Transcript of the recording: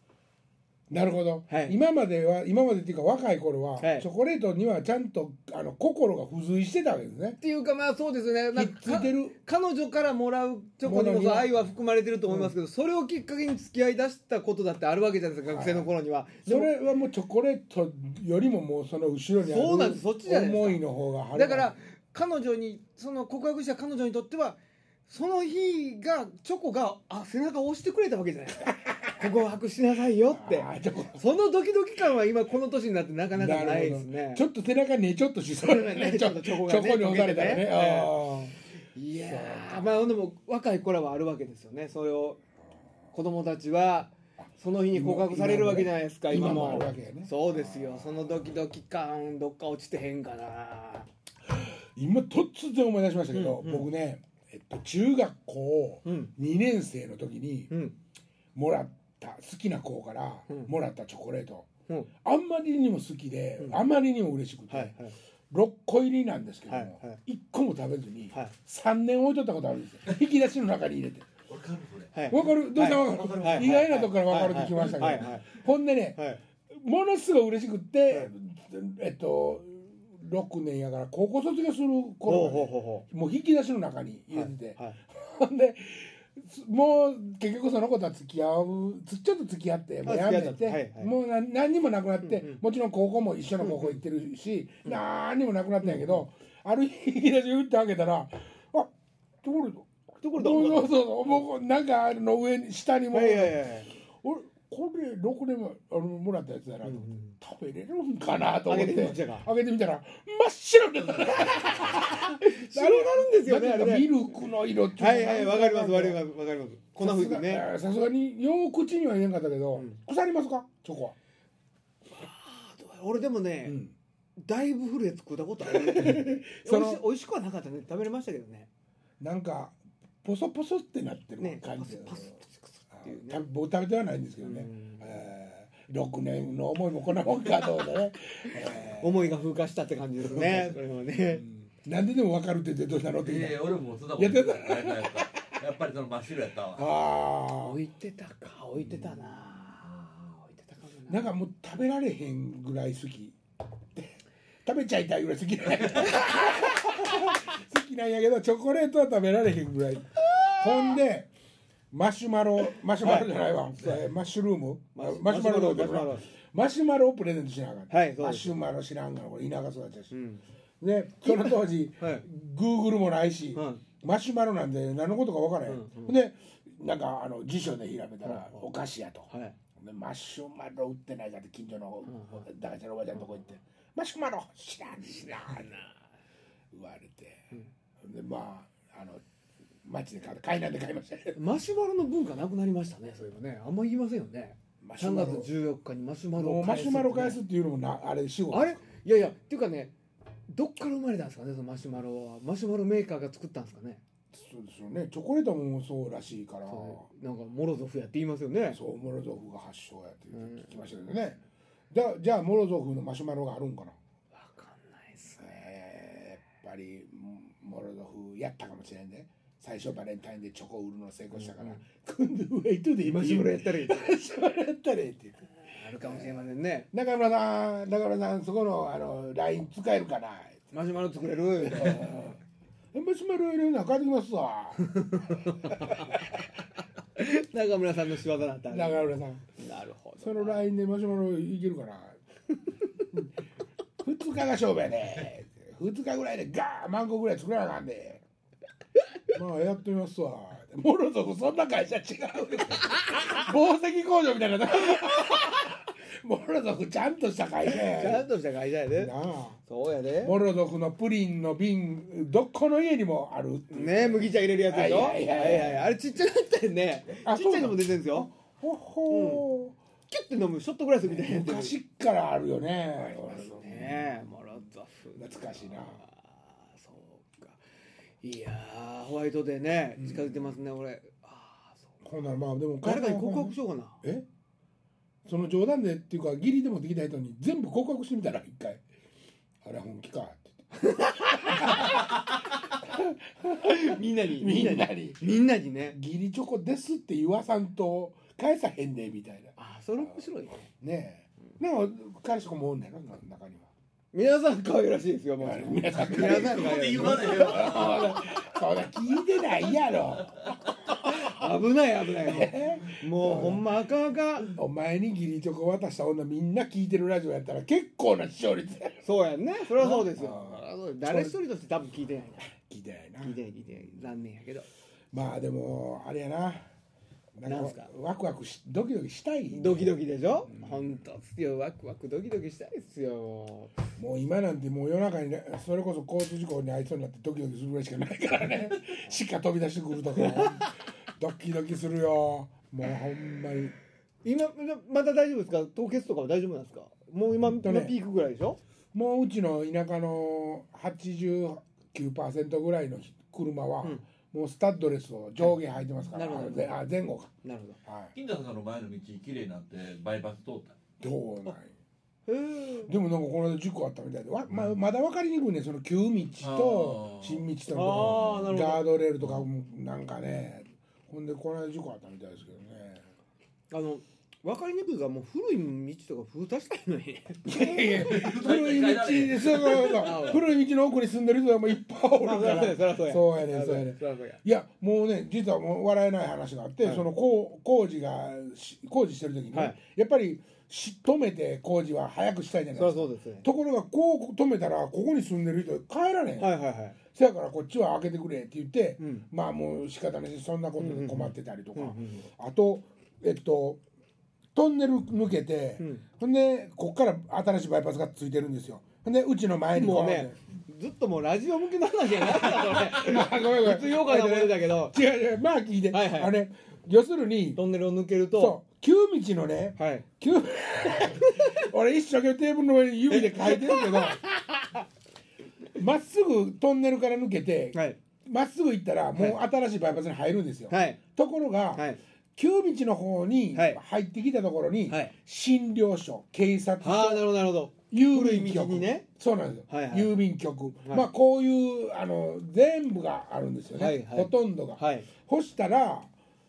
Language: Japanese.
なるほど、はい今までは今までっていうか若い頃は、はいチョコレートにはちゃんとあの心が付随してたわけですねっていうかまあそうですねなんひっついかてる彼女からもらうチョコにものこにはそ愛は含まれてると思いますけど、それをきっかけに付き合いだしたことだってあるわけじゃないですはかい学生の頃には、それはもうチョコレートよりももうその後ろにあるそうなんですそっちじゃないですか思いの方がはるだから彼女にその告白した彼女にとってはその日がチョコがあ背中を押してくれたわけじゃないです か告白しなさいよってあーチョコそのドキドキ感は今この年になってなかなかないですなるねほどちょっと背中ねちょっとしそうだねちょっとチョコがねチョコに押されたらね溶けてねいやーまあでも若い子らはあるわけですよねそれを子供たちはその日に告白されるわけじゃないですあかー今今ももあるわけやねそうですよそのドキドキ感どっか落ちてへんかな今突然思い出しましたけど、うんうん僕ね、えっと、中学校うん2年生の時に、うんもらった好きな子からうんもらったチョコレート、うんあんまりにも好きで、うんあまりにも嬉しくて、はいはい6個入りなんですけども、はいはい1個も食べずに、はい 3年置いとったことあるんですよ引き出しの中に入れてかるそれはいわかるどうしたわかる、はい意外なとこからわかるってきましたけど、はいはいはいほんでねはいものすごい嬉しくって、えっと6年やから高校卒業するほ頃うがほうねほうほもう引き出しの中にう入はれいてて、はいほんでもう結局その子とは付き合うつちょっと付き合ってもうやめあ付きて、合ったはいはいもう何何にもなくなって、うんうんもちろん高校も一緒の高校行ってるし、何にもなくなったんやけど、ある日引き出しを打ってあげたらあところどとこそうろそうどそうもうなんかあの上に下にも、はいはいはい俺これ6年前あのもらったやつだなと思って、うんうん食べれるんかなと思ってあげてみたらあげてみたら真っ白で白なるんですよねあれねミルクの色ってうのはいはいわかりますわかりますわかりますこんなふうさすにがねさすがによう口には言えんかったけど、うん腐りますかチョコは、俺でもね、うんだいぶ古いやつ食ったことあ るその美味し美味しくはなかったね食べれましたけどねなんかポソポソってなってるね感パじスだよねパスパスあっていうねた僕食べてはないんですけどね、うんえー、6年の思いもこんなもんかと思ってね、えー思いが風化したって感じですねこれもね何ででも分かるって言ってどうしたのって言ったいらや俺もそんなこと言ってたやっぱやっぱりその真っ白やったわあ 置いてたか置いてたな置いてたかもあなんかもう食べられへんぐらい好き食べちゃいたいぐらい好きなんや好きなんやけどチョコレートは食べられへんぐらいほんでマシュマロマシュマロじゃないわ、えーマッシュルームマシマシュマロどうだろうなマシュマシュママロロをプレゼントしなあかった、はいそうですマシュマロ知らんからこれ田舎育ちだし、うんね、その当時、はいグーグルもないし、うんマシュマロなんで何のことか分からへん、うんでなんかあの辞書で調べたらうんお菓子やと、はいでマシュマロ売ってないかって近所の駄菓子のおばちゃんのとこ行って「マシュマロ知らん知らん」言われて、でまああの街で買う海南で買いました ねマシュマロの文化なくなりましたねそういえばねあんまり言いませんよねマシュ3マ月ロ14日にマシュマロもをうマシュマロ返すすっていうのもなあれ仕事あれいやいやっていうかねどっから生まれたんですかねそのマシュマロはマシュマロメーカーが作ったんですかねそうですよねチョコレートもそうらしいからそそうなんかモロゾフやって言いますよねうモロゾフが発祥やって聞きましたけどね、じゃあじゃあモロゾフのマシュマロがあるんかなわかんないっすえーやっぱりモロゾフやったかもしれんね最初バレンタインでチョコ売るの成功したから、今度ウェイトでマシュマロやったらいいマシュマロやったれって言ってあるかもしれませんね中村さん中村さんそこのあの LINE 使える かなマシュマロ作れるえマシュマロやるな帰ってきます わ中村さんの仕業だった中村さんなるほその LINE でマシュマロいける かな2日が勝負やね2日ぐらいでガー万個ぐらい作らなあかんでまあやってみますわモロゾフそんな会社違うよ宝石工場みたいなモロゾフちゃんとした会社ちゃやんとした会社やなであそうやでモロゾフのプリンの瓶どこの家にもあるっていうね麦茶入れるやつでしょはいはいはいはいあれちっちゃなったよねあちっちゃいのも出てるんですよほっほキュッて飲むショットグラスみたいなーやつ昔っからあるよねねえモロゾフ懐かしいなあーそうかいやーホワイトデーね近づいてますね俺あーそうほんならまあでも誰かに告白しようかなえその冗談でっていうか義理でもできない人に全部告白してみたら一回あれ本気かってみんなに言ってみんなににみんなにね義理チョコですって言わさんと返さへんねみたいなあーそれ面白いねねえなんか彼氏子もおんねんな中には皆さん可愛らしいですよもうあれ皆さん皆さん可愛らしい言わねえよそんな聞いてないやろ危ない危 ないもうほんまあかんあかんお前に義理チョコ渡した女みんな聞いてるラジオやったら結構な視聴率やそうやんねそれはそうですよあーそりゃそう誰一人として多分聞いてないな聞いてないな聞いてない聞いてない残念やけどまあでもあれやななんすかワクワクしドキドキしたいドキドキでしょ本当っすよワクワクドキドキしたいっすよもう今なんてもう夜中にねそれこそ交通事故に遭いそうになってドキドキするぐらいしかないから ねしか飛び出してくるとかドキドキするよもうほんまに今まだ大丈夫ですか凍結とかは大丈夫なんですかもう今のとねピークぐらいでしょもううちの田舎の89%ぐらいの車は、うんもうスタッドレスを上下履いてますから、なるほどあぜあ前後かなるほは金田さんの前の道綺麗になってバイパス通ったいどうなんやどへえでもなんかこの間事故あったみたいでわままだ分かりにくいねその旧道とあー新道とのとああなこるほどガードレールとかもなんかねほんでこの間事故あったみたいですけどねあの分かりにくいがもう古い道とか封鎖したいの に古い道でそうそうそう古い道の奥に住んでる人はもういっぱいおるからあそら そうやそうやねんそうやねんそらそうやいやもうね実はもう笑えない話があって、はいその工工事がし工事してる時に、ねはいやっぱりし止めて工事は早くしたいじゃないでそらすかそうですねところがこう止めたらここに住んでる人帰られへん、はいはいはいそやからこっちは開けてくれって言って、うんまあもう仕方ないしそんなことで困ってたりとか、うんうんうんあとえっとトンネル抜けて、うんほんでこっから新しいバイパスがついてるんですよほんでうちの前にもうこねずっともうラジオ向けの話じゃなかったそれあごめんごめん 普通よかなもんだけど違う違うまあ聞いて、はいはいあれ要するにトンネルを抜けるとそう旧道 のねはい旧俺一生懸命テーブルの上に指で書いてる けどまっすぐトンネルから抜けてはいまっすぐ行ったらもう新しいバイパスに入るんですよ、はいところが、はい旧道の方にはい入ってきたところに、はい診療所警察あ署あなるほどなるほど郵古便い道局にねそうなんですよ、はいはい郵便局、はいまあこういうあの全部があるんですよね、はいはいほとんどが、はいほしたら